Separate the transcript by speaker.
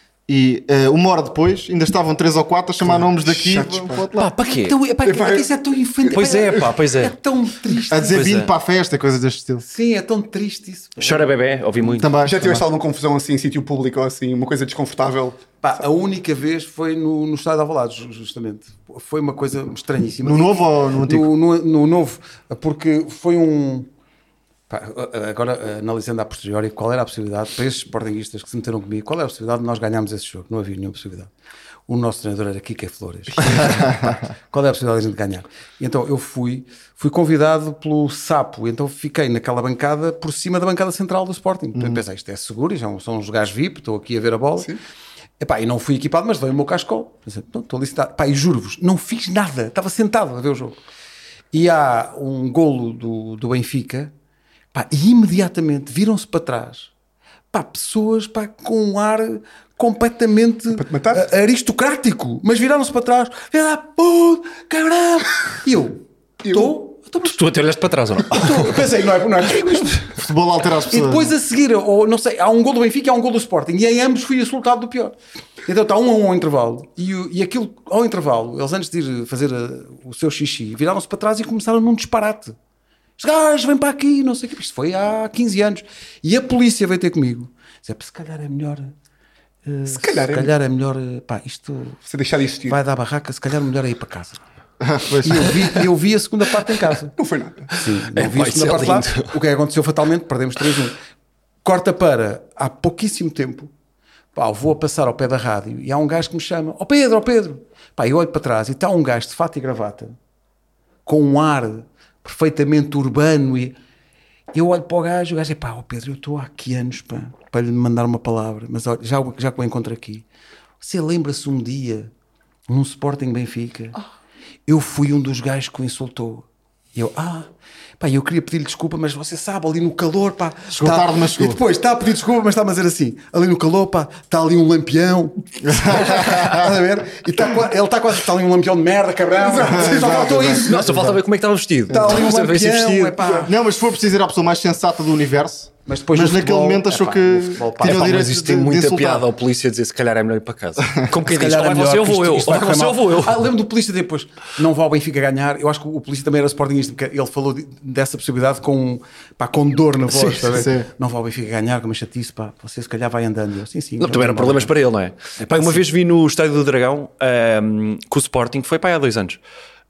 Speaker 1: E eh, uma hora depois ainda estavam três ou quatro a chamar nomes daqui
Speaker 2: chatos,
Speaker 1: para
Speaker 2: pá.
Speaker 1: o outro
Speaker 3: Pá,
Speaker 1: lado.
Speaker 3: para quê?
Speaker 4: Então, epá,
Speaker 2: Epá,
Speaker 4: isso é tão infantil.
Speaker 3: Pois é, pá, pois é.
Speaker 4: É tão triste.
Speaker 1: A dizer
Speaker 3: Pois
Speaker 1: vindo
Speaker 3: é.
Speaker 1: para a festa, coisas deste estilo.
Speaker 4: Sim, é tão triste isso.
Speaker 3: Chora bebê, ouvi muito.
Speaker 1: Também.
Speaker 2: Já
Speaker 1: também.
Speaker 2: tiveste alguma confusão assim em sítio público ou assim, uma coisa desconfortável?
Speaker 4: Pá, a única vez foi no, no Estádio de Alvalade, ju- justamente. Foi uma coisa estranhíssima.
Speaker 1: No novo ou no antigo?
Speaker 4: No, no- no novo, porque foi um... Pá, a- a- agora, analisando a posteriori, qual era a possibilidade, para esses sportinguistas que se meteram comigo, qual era a possibilidade de nós ganharmos esse jogo? Não havia nenhuma possibilidade. O nosso treinador era Kike Flores. Pá, qual era a possibilidade de a gente ganhar? E então eu fui, fui convidado pelo Sapo, então fiquei naquela bancada por cima da bancada central do Sporting. Pensei, isto é seguro, já são uns gajos VIP, estou aqui a ver a bola. Epá, e não fui equipado, mas veio o meu cascol. Pensei, "Não, Estou ali sentado. Pá, e juro-vos, não fiz nada. Estava sentado a ver o jogo. E há um golo do, do Benfica. Pá, e imediatamente viram-se para trás. Pá, pessoas pá, com um ar completamente
Speaker 2: te matar?
Speaker 4: a- aristocrático. Mas viraram-se para trás. Filha da puta, cabrão. E eu, estou...
Speaker 3: Tu até olhaste para trás ou não?
Speaker 4: Eu pensei, não é, não é comigo isto.
Speaker 1: Futebol altera as
Speaker 4: E
Speaker 1: pessoas.
Speaker 4: depois a seguir, ou não sei, há um gol do Benfica e há um gol do Sporting. E em ambos fui insultado do pior. Então está um a um ao intervalo. E, o- e aquilo, ao intervalo, eles antes de ir fazer uh, o seu xixi, viraram-se para trás e começaram num disparate. Este gajo vem para aqui, não sei o que. Isto foi há 15 anos. E a polícia veio ter comigo. Dizer, se calhar é melhor. uh, se
Speaker 2: calhar é-
Speaker 4: calhar é melhor. uh, Pá, isto
Speaker 2: Você deixar de existir?
Speaker 4: vai dar barraca, se calhar é melhor é ir para casa.
Speaker 1: Pois.
Speaker 4: E eu vi, eu vi a segunda parte em casa.
Speaker 2: Não foi nada.
Speaker 4: Sim, não
Speaker 3: É,
Speaker 4: vi
Speaker 3: pá,
Speaker 4: a segunda
Speaker 3: isso é
Speaker 4: parte lá. O que aconteceu fatalmente, perdemos 3-1. Corta para, há pouquíssimo tempo, pá, eu vou a passar ao pé da rádio e há um gajo que me chama, ó Pedro, ó Pedro. Pá, eu olho para trás e está um gajo de fato e gravata, com um ar perfeitamente urbano e... Eu olho para o gajo, o gajo é pá, ó Pedro, eu estou há aqui anos pá, para lhe mandar uma palavra, mas olha, já, o- já que o encontro aqui. Você lembra-se um dia, num Sporting Benfica, eu fui um dos gajos que o insultou. E eu, ah, pá, eu queria pedir-lhe desculpa, mas você sabe, ali no calor, pá.
Speaker 1: Chegou
Speaker 4: tá-
Speaker 1: tarde, mas chegou.
Speaker 4: E depois está a pedir desculpa, mas está a dizer assim, ali no calor, pá, está ali um lampião. Estás a ver? E está qua- ele está quase, está ali um lampião de merda, cabrão. Só faltou isso.
Speaker 3: Não, só falta ver como é que estava vestido.
Speaker 4: Está ali um
Speaker 3: Você vê se
Speaker 4: lampião,
Speaker 3: vestido.
Speaker 4: é pá.
Speaker 1: Não, mas se for preciso ir à pessoa mais sensata do universo,
Speaker 4: Mas depois
Speaker 1: Mas
Speaker 4: no
Speaker 1: naquele
Speaker 4: futebol,
Speaker 1: momento achou
Speaker 4: epá,
Speaker 1: que-
Speaker 4: no futebol, pá,
Speaker 1: Tinha
Speaker 3: Epá,
Speaker 1: o
Speaker 3: mas
Speaker 1: direito
Speaker 3: isso
Speaker 1: de-
Speaker 3: tem
Speaker 1: de
Speaker 3: muita
Speaker 1: insultar.
Speaker 3: piada ao polícia dizer se calhar é melhor ir para casa. Como quem
Speaker 4: se
Speaker 3: diz,
Speaker 4: calhar
Speaker 3: é
Speaker 4: é
Speaker 3: ou vai
Speaker 4: melhor
Speaker 3: você ou
Speaker 4: que
Speaker 3: vou
Speaker 4: isto-
Speaker 3: eu, ou
Speaker 4: isto vai
Speaker 3: vai você
Speaker 4: correr
Speaker 3: ou vou eu.
Speaker 4: mal. Ah, lembro do polícia dizer depois, não vá ao Benfica ganhar. Eu acho que o polícia também era sportingista, porque ele falou de- dessa possibilidade com, pá, com dor na voz.
Speaker 1: Sim,
Speaker 4: está a ver?
Speaker 1: sim.
Speaker 4: Não vá ao Benfica ganhar, como chatice, pá, você se calhar vai andando. Eu, sim, sim.
Speaker 3: Não, também eram problemas para ele, não é? Pá, uma vez vi no Estádio do Dragão ahm, com o Sporting, foi para há dois anos.